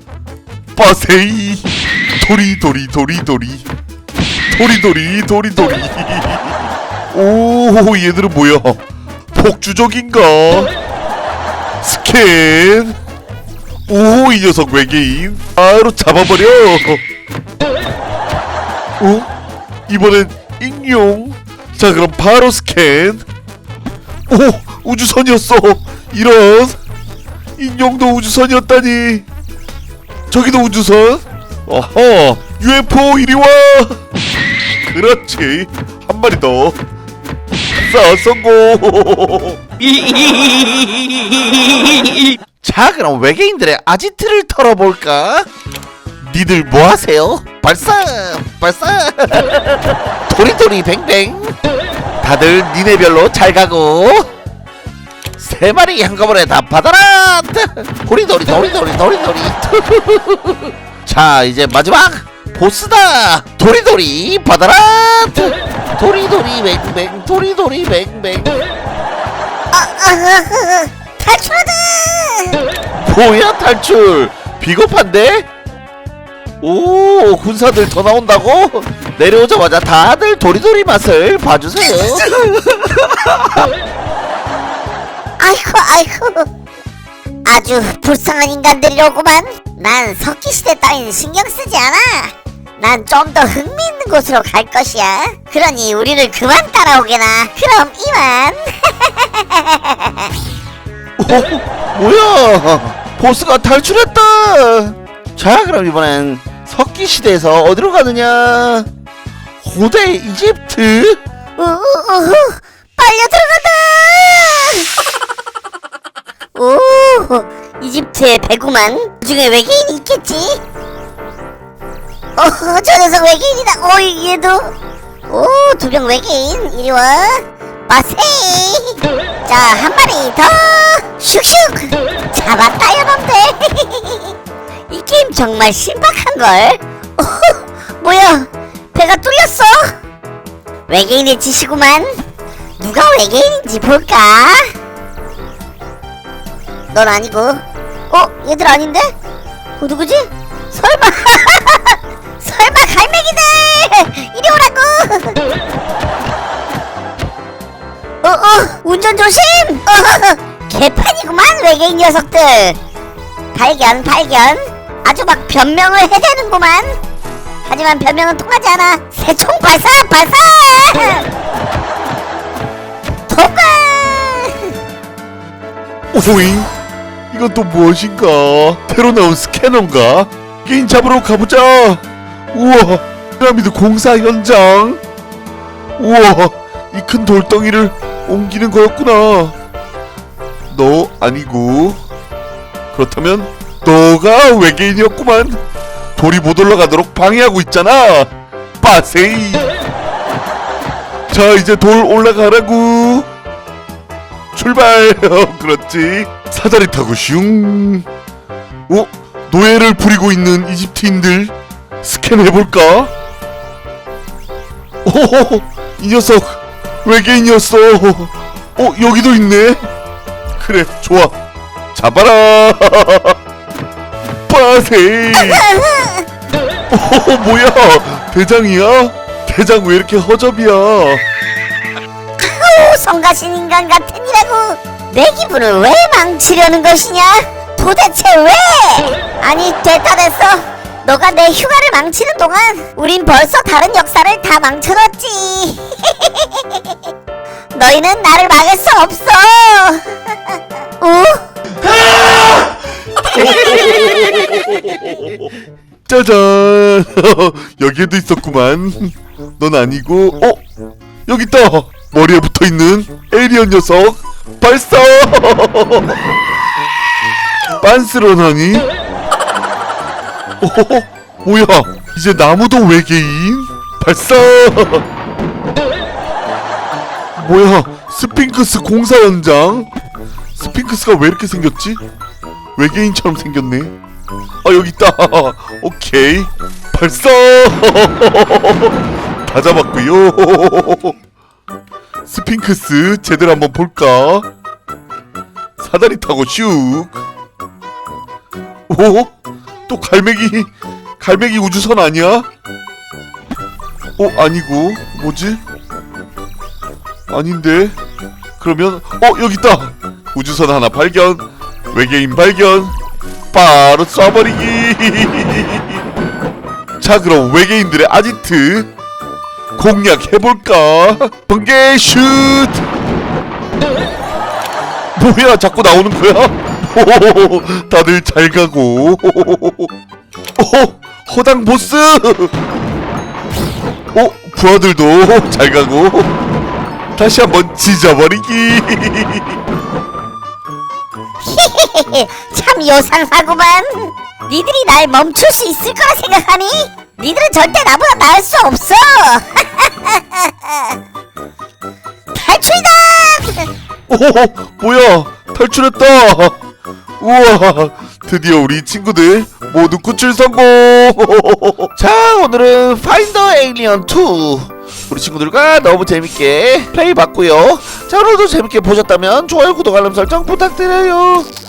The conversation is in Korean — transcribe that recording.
빠세이. 도리 도리 도리 도리 도리도리 도리도리. 오 얘들은 뭐야? 폭주족인가? 스캔. 오 이 녀석 외계인. 바로 잡아버려. 어? 이번엔 익룡 자 그럼 바로 스캔. 오 우주선이었어. 이런. 익룡도 우주선이었다니. 저기도 우주선? 어허 UFO 이리 와 그렇지. 한 마리 더. 자, 성공! 자 그럼 외계인들의 아지트를 털어볼까? 니들 뭐하세요? 발사! 발사! 도리도리 뱅뱅! 다들 니네별로 잘 가고! 세 마리 한꺼번에 다 받아라! 도리도리 도리도리 도리도리! 자 이제 마지막 보스다 도리도리 받아라 도리도리 뱅뱅 도리도리 뱅뱅 탈출하다. 뭐야 탈출 비겁한데? 오 군사들 더 나온다고? 내려오자마자 다들 도리도리 맛을 봐주세요 아이고 아이고. 아주 불쌍한 인간들이로구만. 난 석기 시대 따윈 신경 쓰지 않아. 난 좀 더 흥미 있는 곳으로 갈 것이야. 그러니 우리를 그만 따라오게나. 그럼 이만. 오 뭐야 보스가 탈출했다 자 그럼 이번엔 석기 시대에서 어디로 가느냐 고대 이집트 우우우 빨려 들어간다. 오 이집트의 배구만 그 중에 외계인이 있겠지. 어 저 녀석 외계인이다. 오 얘도 오 두 명 외계인 이리 와. 마세이. 자한 마리 더 슉슉 잡았다 여러분들. 이 게임 정말 신박한 걸. 오, 뭐야 배가 뚫렸어. 외계인의 짓이구만. 누가 외계인인지 볼까? 넌 아니고. 어, 얘들 아닌데? 어, 누구지? 설마 어, 어, 운전 조심! 어, 개판이구만, 외계인 녀석들! 발견, 발견! 아주 막 변명을 해대는구만! 하지만 변명은 통하지 않아. 새총 발사, 발사! 통과! 오잉 이건 또 무엇인가 새로 나온 스캐너인가 게임 잡으러 가보자 우와 피라미드 공사 현장 우와 이 큰 돌덩이를 옮기는 거였구나. 너 아니고. 그렇다면 너가 외계인이었구만. 돌이 못 올라가도록 방해하고 있잖아. 빠세이. 자 이제 돌 올라가라고. 출발. 그렇지. 사다리 타고 슝. 어? 노예를 부리고 있는 이집트인들 스캔해볼까? 오호호 이 녀석 외계인이었어. 어 여기도 있네. 그래 좋아. 잡아라. 빠세 어 뭐야? 대장이야? 대장 왜 이렇게 허접이야? 오, 성가신 인간 같으니라고. 내 기분을 왜 망치려는 것이냐? 도대체 왜? 아니 됐다 됐어 너가 내 휴가를 망치는 동안 우린 벌써 다른 역사를 다 망쳐놨지. 너희는 나를 막을 수 없어. 어? 짜잔. 여기에도 있었구만. 넌 아니고 어? 여기 있다. 머리에 붙어 있는 에이리언 녀석 발사! 빤스런하니 어? 뭐야? 이제 나무도 외계인? 발사! 뭐야? 스핑크스 공사 현장? 스핑크스가 왜 이렇게 생겼지? 외계인처럼 생겼네. 아 여기 있다. 오케이. 발사! 다 잡았고요. 스핑크스 제대로 한번 볼까? 사다리 타고 슉! 오? 또 갈매기 갈매기 우주선 아니야? 어 아니고 뭐지? 아닌데? 그러면 어 여기 있다! 우주선 하나 발견 외계인 발견 바로 쏴버리기! 자 그럼 외계인들의 아지트 공략해볼까? 번개 슛! 뭐야 자꾸 나오는 거야? 오, 다들 잘 가고 오, 허당 보스 어 부하들도 잘 가고 다시 한번 찢어버리기 참 요상하구만. 니들이 날 멈출 수 있을 거라 생각하니? 니들은 절대 나보다 나을 수 없어. 탈출이다. 오 뭐야 탈출했다 우와 드디어 우리 친구들 모두 구출 성공! 자 오늘은 파인더 에일리언 2 우리 친구들과 너무 재밌게 플레이 봤고요. 자 오늘도 재밌게 보셨다면 좋아요 구독 알람 설정 부탁드려요.